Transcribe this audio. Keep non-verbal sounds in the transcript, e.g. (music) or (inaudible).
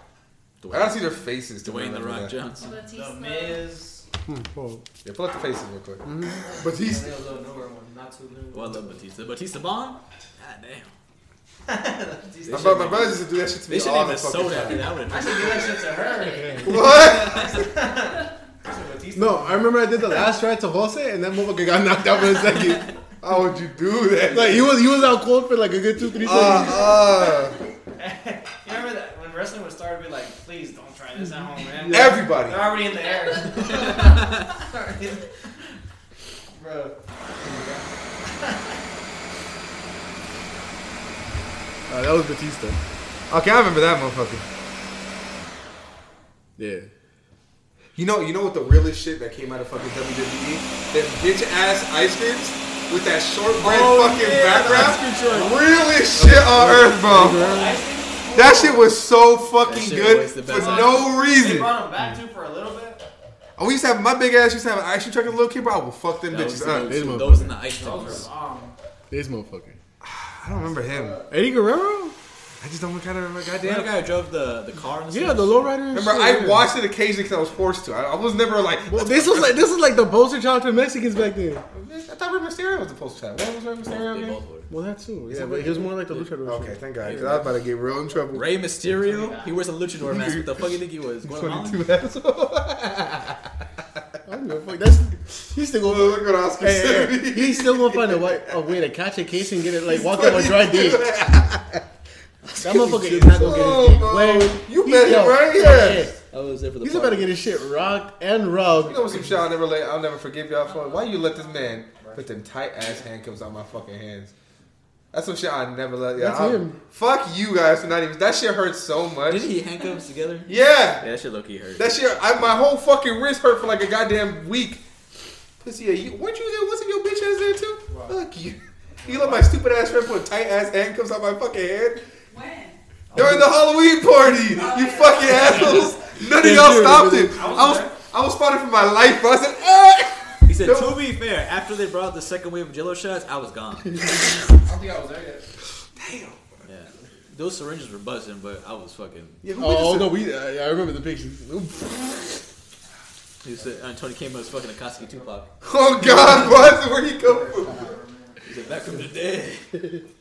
don't Dwayne, see their faces. to Dwayne The remember Rock that. Johnson. The Batista, Miz. Oh. Yeah, pull up the faces real quick. But And he's then a little newer one, not too new. Well, Oh, I love Batista. Batista Bond? God damn. Batista. My, bro- my brother used to do that shit to They me should all the name a fucking soda after time. that would I have should do that shit to her. What? To Batista. no. I remember I did the last ride to Jose, and that motherfucker got knocked out for a second. How would you do that? Like he was he was out cold for like a good two three uh, seconds. uh, you remember that when wrestling would start, it'd be like, please don't try this at home, man. everybody. They're already in the (laughs) air. Bro. Uh, that was Batista. Okay, I remember that motherfucker. Yeah. You know, you know what the realest shit that came out of fucking WWE? That bitch ass ice creams with that short bread fucking background. Realest shit on earth, bro. That shit was so fucking shit good was the for best. no They reason. brought him back too for a little bit. Oh, we used to have my big ass used to have an ice cream truck and a little kid, bro. I would fuck them That was bitches the- up. These those, motherfuckers. those in the ice Those tubs. were bomb. This motherfucker. I don't remember him. Eddie Guerrero? I just don't kind of remember. The Goddamn. other guy who drove the, the car and Yeah, the lowrider. and Remember, shit, I yeah. watched it occasionally because I was forced to. I, I was never like. Well, this was like this was like the poster child for Mexicans back then. I thought Rey Mysterio was the post child. What was Rey Mysterio? They again? both were. Well, that too. Yeah, it but he was more like the luchador. Okay, thank God. Because I was about to get real in trouble. Ray Mysterio, he wears a luchador mask. What the fuck you think he was? Guatemalan? 22 asshole. I don't give a fuck. That's he's still gonna. Look what Oscar (laughs) Hey, said. hey, hey, (laughs) he's still gonna find a way, a way to catch a case and get it like walk up a dry (laughs) dick. That motherfucker is not gonna get his Oh, dick bro. wet. You He- bet him yo, right here. I Oh, was there for the He's party. about to get his shit rocked and You rubbed. know some shit I'll never let, I'll never forgive y'all for. Why you let this man put them tight ass handcuffs on my fucking hands? That's some shit I never let. Yeah, That's I'll- him. Fuck you guys for not even. That shit hurts so much. Did he handcuffs together? Yeah, Yeah, that shit low key hurt. that shit. I, my whole fucking wrist hurt for like a goddamn week. Pussy, yeah, you, weren't you there? Wasn't your bitch ass there too? Fuck you. You let my stupid ass friend put tight ass handcuffs on my fucking head When? during the Halloween party. You (laughs) fucking assholes. None of y'all stopped it. I was I was fighting for my life. Bro. I said, ah! He said, No. to be fair, after they brought out the second wave of jello shots, I was gone. I don't think I was there yet. Yeah. Those syringes were buzzing, but I was fucking. Yeah, who Oh witnessed no, it? we. Oh, Uh, yeah, I remember the pictures. Oop. He said, and Tony came out as fucking Akatsuki Tupac. Oh God, (laughs) what? Where he come from? He said, back from the dead.